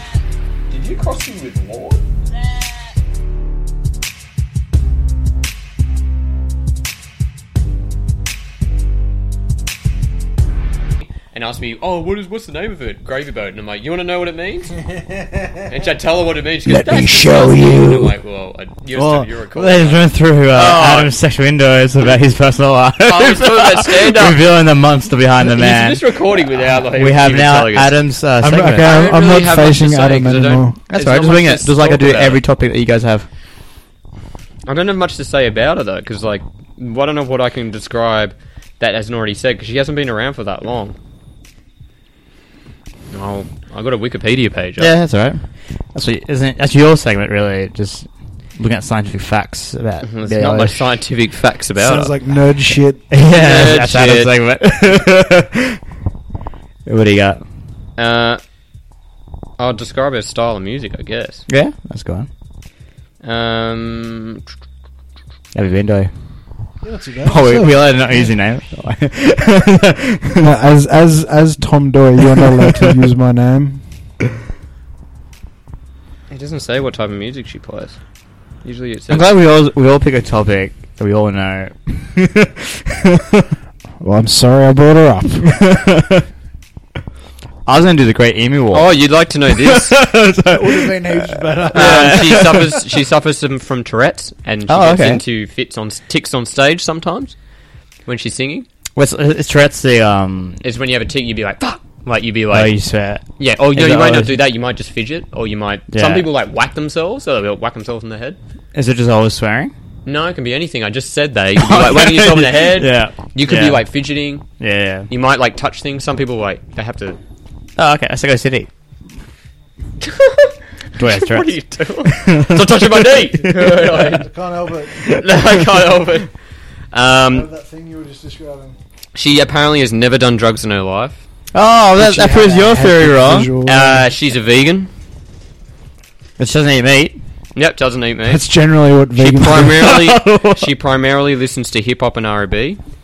Did you cross me with Lord? And asked me, "Oh, what is what's the name of it? Gravy boat?" And I'm like, "You want to know what it means?" and I tell her what it means. She goes, Let me "That's show disgusting." you. I'm like, "Well, I, you're, Well, you're a cool guy." let's run through uh, Oh. Adam's sexual windows about his personal life. Oh, it's all about stand-up. Revealing the monster behind the man. This, this recording without like, We have even now telling us. Adam's uh, I'm, segment. okay, I'm, really I'm not have much to facing say Adam 'cause I don't- anymore. That's There's right. not Just much wing to it, just like I talk do about. every topic that you guys have. I don't have much to say about her though, because like, I don't know what I can describe that hasn't already said, because she hasn't been around for that long. Oh, I got a Wikipedia page. Up. Yeah, that's all right. That's what, isn't that's your segment really? Just looking at scientific facts about. there's Billie Mm-hmm. not much Eilish. scientific facts about Sounds her. like nerd shit. yeah, Nerd that's Adam's shit. segment. what do you got? uh, I'll describe her style of music, I guess. Yeah, that's gone. Um, Abby Bendo. Oh, we, Sure. we are not using name. Uh, No, as as as Tom Doy, you're not allowed to use my name. it doesn't say what type of music she plays. Usually it says. I'm glad we all we all pick a topic that we all know. Well, I'm sorry I brought her up. I was gonna do the Great Emu War. Oh, you'd like to know this? Um, she suffers. She suffers some, from Tourette's, and she Oh, gets okay. into fits on ticks on stage sometimes when she's singing. What's uh, it's Tourette's the um? It's when you have a tick, you'd be like, "Fuck!" Like you'd be Oh, like, you swear. "Yeah." Oh, no, Is you it might not always- do that. You might just fidget, or you might. Yeah. Some people like whack themselves, so they'll whack themselves in the head. Is it just always swearing? No, it can be anything. I just said that. You could be like whacking yourself in the head. Yeah. You could Yeah. be like fidgeting. Yeah. yeah. You might like touch things. Some people like they have to. Oh, okay. Let's go city. Do I have what are Tourette's? you doing? Stop touching my knee. Like, Can't help it. no, I can't help it. Um, that thing you were just describing. she apparently has never done drugs in her life. Oh, that, that proves your theory wrong. Visual. Uh, she's a vegan. It doesn't eat meat. Yep, doesn't eat meat. That's generally what She vegan. primarily she primarily listens to hip hop and R and B,